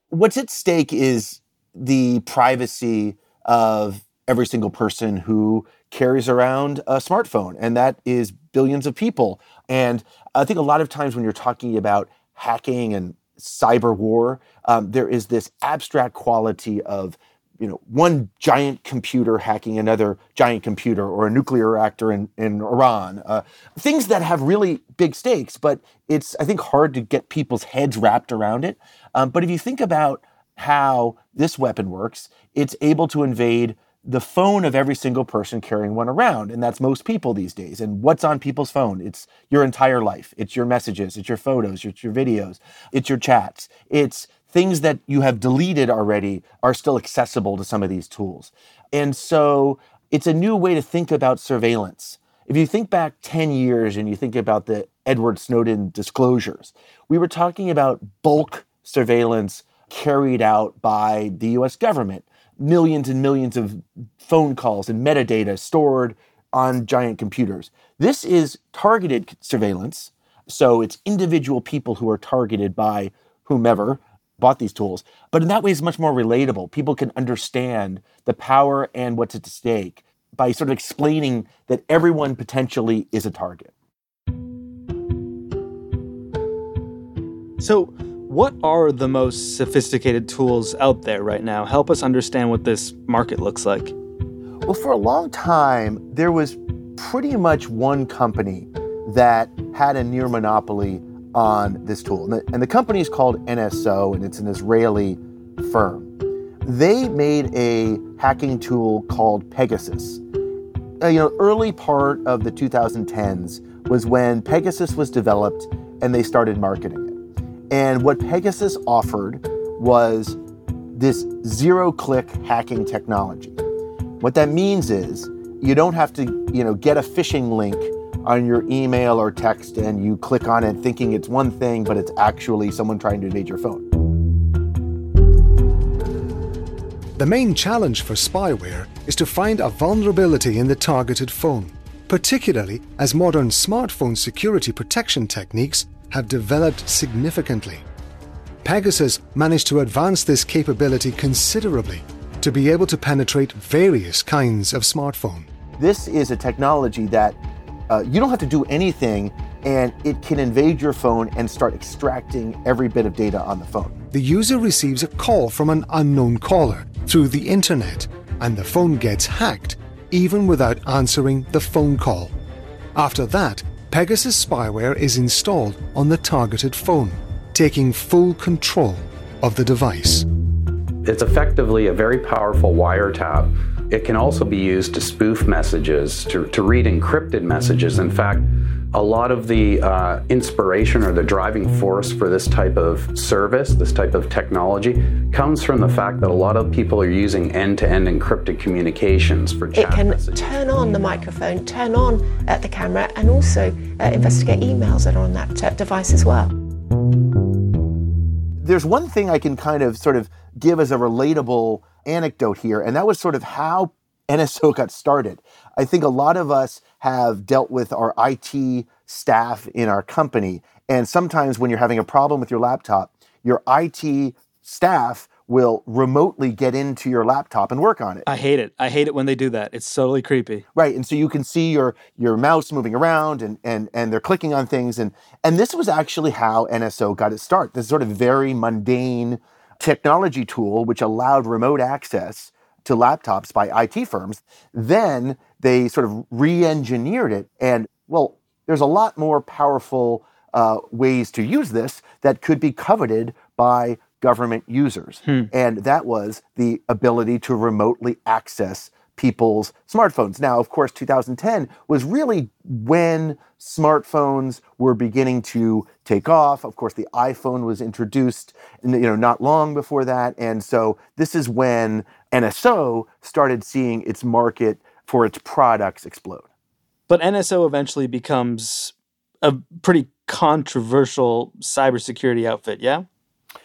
What's at stake is the privacy of every single person who carries around a smartphone, and that is billions of people. And I think a lot of times when you're talking about hacking and cyber war, um, there is this abstract quality of you know one giant computer hacking another giant computer or a nuclear reactor in, in iran uh, things that have really big stakes but it's i think hard to get people's heads wrapped around it. Um, but if you think about how this weapon works it's able to invade the phone of every single person carrying one around. And that's most people these days. And what's on people's phone? It's your entire life. It's your messages, it's your photos, it's your videos, it's your chats. It's things that you have deleted already are still accessible to some of these tools. And so it's a new way to think about surveillance. If you think back 10 years and you think about the Edward Snowden disclosures, we were talking about bulk surveillance carried out by the US government millions and millions of phone calls and metadata stored on giant computers. This is targeted surveillance. So it's individual people who are targeted by whomever bought these tools. But in that way, it's much more relatable. People can understand the power and what's at stake by sort of explaining that everyone potentially is a target. So, what are the most sophisticated tools out there right now? Help us understand what this market looks like. Well, for a long time, there was pretty much one company that had a near monopoly on this tool. And the, and the company is called NSO, and it's an Israeli firm. They made a hacking tool called Pegasus. Uh, you know, early part of the 2010s was when Pegasus was developed and they started marketing. And what Pegasus offered was this zero click hacking technology. What that means is you don't have to, you know, get a phishing link on your email or text and you click on it thinking it's one thing, but it's actually someone trying to invade your phone. The main challenge for spyware is to find a vulnerability in the targeted phone, particularly as modern smartphone security protection techniques have developed significantly. Pegasus managed to advance this capability considerably to be able to penetrate various kinds of smartphone. This is a technology that uh, you don't have to do anything and it can invade your phone and start extracting every bit of data on the phone. The user receives a call from an unknown caller through the internet, and the phone gets hacked even without answering the phone call. After that, Pegasus spyware is installed on the targeted phone, taking full control of the device. It's effectively a very powerful wiretap it can also be used to spoof messages, to, to read encrypted messages. In fact, a lot of the uh, inspiration or the driving force for this type of service, this type of technology, comes from the fact that a lot of people are using end-to-end encrypted communications for chat It can messages. turn on the microphone, turn on uh, the camera, and also uh, investigate emails that are on that uh, device as well. There's one thing I can kind of sort of give as a relatable anecdote here, and that was sort of how NSO got started. I think a lot of us have dealt with our IT staff in our company, and sometimes when you're having a problem with your laptop, your IT staff will remotely get into your laptop and work on it. I hate it. I hate it when they do that. It's totally creepy. Right. And so you can see your your mouse moving around and and and they're clicking on things and and this was actually how NSO got its start. This sort of very mundane technology tool which allowed remote access to laptops by IT firms. Then they sort of re-engineered it and well, there's a lot more powerful uh, ways to use this that could be coveted by government users. And that was the ability to remotely access people's smartphones. Now, of course, 2010 was really when smartphones were beginning to take off. Of course, the iPhone was introduced, you know, not long before that, and so this is when NSO started seeing its market for its products explode. But NSO eventually becomes a pretty controversial cybersecurity outfit, yeah?